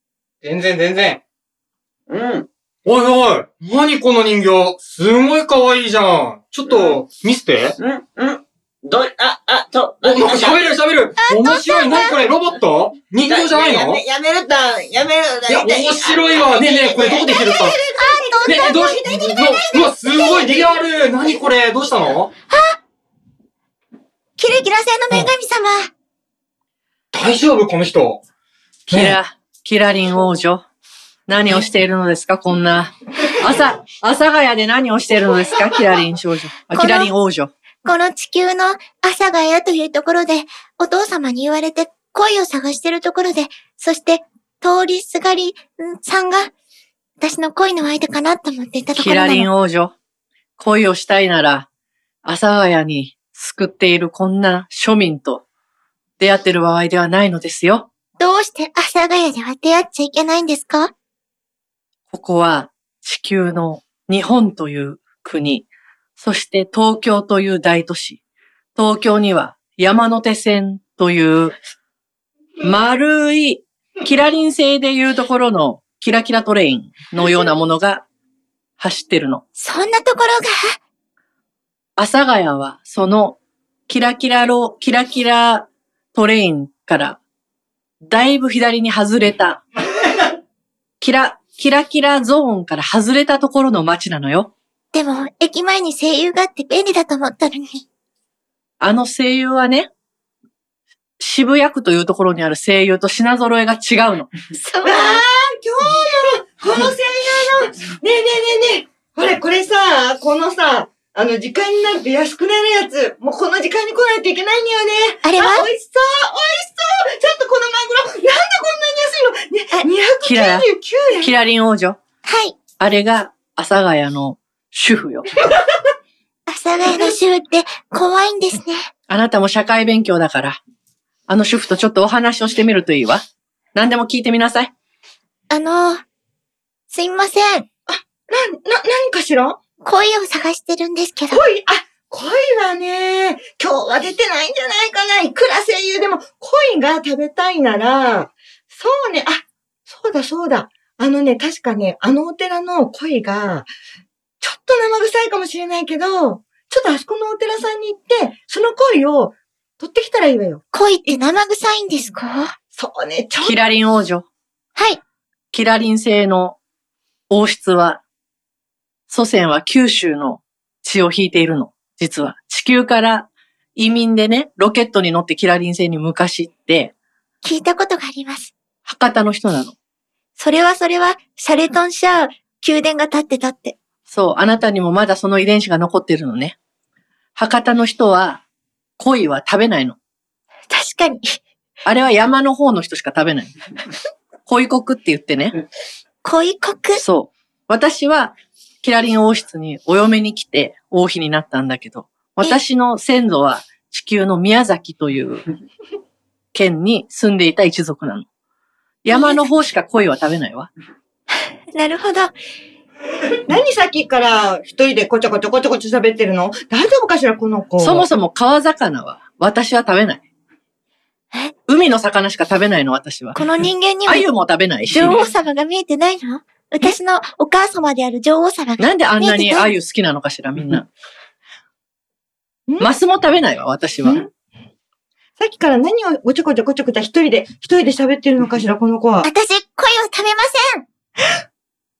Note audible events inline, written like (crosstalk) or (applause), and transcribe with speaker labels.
Speaker 1: 全然全然。
Speaker 2: うん、
Speaker 3: おいおい何この人形すごい可愛いじゃんちょっと、見せて
Speaker 2: うん、うん。どい、あ、あ、と、
Speaker 3: お、なんか喋る喋る面白い何これロボット人形じゃない
Speaker 2: や
Speaker 3: の
Speaker 2: め、やめるタン。やめる。
Speaker 3: いや、面白いわ。ねえねえ、これどこできるか。ねえ、どうし、うわ、うわすごいリアル。何これ、どうしたの
Speaker 4: うキラキラ星の女神様
Speaker 3: 大丈夫この人。
Speaker 5: キラ、キラリン王女。何をしているのですか、こんな。朝、阿佐ヶ谷で何をしているのです
Speaker 4: (laughs)
Speaker 5: か、キラリン少女。あ
Speaker 4: この
Speaker 5: キラリン王女。
Speaker 4: この地球の朝がやというところで、お父様に言われて恋を探してるところで、そして通りすがりんさんが、私の恋の相手かなと思っていたとこ
Speaker 5: キ
Speaker 4: ろ
Speaker 5: ラ
Speaker 4: な
Speaker 5: リン
Speaker 4: の。
Speaker 5: 王女。恋をしたいなら、阿佐ヶ谷に救っているこんな庶民と出会ってる場合ではないのですよ。
Speaker 4: どうして朝がやでは出会っちゃいけないんですか
Speaker 5: ここは地球の日本という国、そして東京という大都市。東京には山手線という丸いキラリン製でいうところのキラキラトレインのようなものが走ってるの。
Speaker 4: そんなところが、
Speaker 5: 阿佐ヶ谷はそのキラキラロ、キラキラトレインからだいぶ左に外れた、キラ、キラキラゾーンから外れたところの街なのよ。
Speaker 4: でも、駅前に声優があって便利だと思ったのに。
Speaker 5: あの声優はね、渋谷区というところにある声優と品揃えが違うの。
Speaker 4: そう。
Speaker 6: この声優の、ねえねえねえねえ、ほら、これさ、このさ、あの、時間になると安くなるやつ、もうこの時間に来ないといけないんだよね。
Speaker 4: あれは
Speaker 6: あ美味しそう美味しそうちょっとこのマグロ、なんでこんなに安いのね、299円
Speaker 5: キラリン王女。
Speaker 4: はい。
Speaker 5: あれが阿佐ヶ谷の主婦よ。
Speaker 4: 朝がやの主婦って怖いんですね。
Speaker 5: あなたも社会勉強だから、あの主婦とちょっとお話をしてみるといいわ。何でも聞いてみなさい。
Speaker 4: あの、すいません。
Speaker 6: な、何かしら
Speaker 4: 恋を探してるんですけど。
Speaker 6: 恋、あ、恋はね、今日は出てないんじゃないかな。いくら声優でも恋が食べたいなら、そうね、あ、そうだそうだ。あのね、確かね、あのお寺の恋が、ちょっと生臭いかもしれないけど、ちょっとあそこのお寺さんに行って、その恋を取ってきたらいいわよ。
Speaker 4: 恋って生臭いんですかは
Speaker 6: そうね、ちょっ
Speaker 5: キラリン王女。
Speaker 4: い。
Speaker 5: キラリン製の王室は、祖先は九州の血を引いているの。実は。地球から移民でね、ロケットに乗ってキラリン製に昔行って、
Speaker 4: 聞いたことがあります。
Speaker 5: 博多の人なの。
Speaker 4: それはそれは、シャレトンシャー、宮殿が建ってたって。
Speaker 5: そう、あなたにもまだその遺伝子が残ってるのね。博多の人は、恋は食べないの。
Speaker 4: 確かに。
Speaker 5: あれは山の方の人しか食べない。恋国って言ってね。
Speaker 4: 恋国。
Speaker 5: (laughs) そう。私は、キラリン王室にお嫁に来て王妃になったんだけど、私の先祖は地球の宮崎という県に住んでいた一族なの。山の方しか鯉は食べないわ。
Speaker 4: なるほど。
Speaker 6: 何さっきから一人でこちょこちょこちょこちょ喋ってるの大丈夫かしら、この子。
Speaker 5: そもそも川魚は私は食べない
Speaker 4: え。
Speaker 5: 海の魚しか食べないの、私は。
Speaker 4: この人間には
Speaker 5: 鮎も食べないし。
Speaker 4: 女王様が見えてないの私のお母様である女王様が。
Speaker 5: なんであんな
Speaker 4: 見え
Speaker 5: に
Speaker 4: てた
Speaker 5: 鮎好きなのかしら、みんな。
Speaker 6: うん
Speaker 5: マスも食べないわ、私
Speaker 6: う
Speaker 5: は
Speaker 6: ん。さっきから何をごちょこちょこちょこちょ一人で、一人で喋ってるのかしら、この子は。
Speaker 4: 私、恋を食べません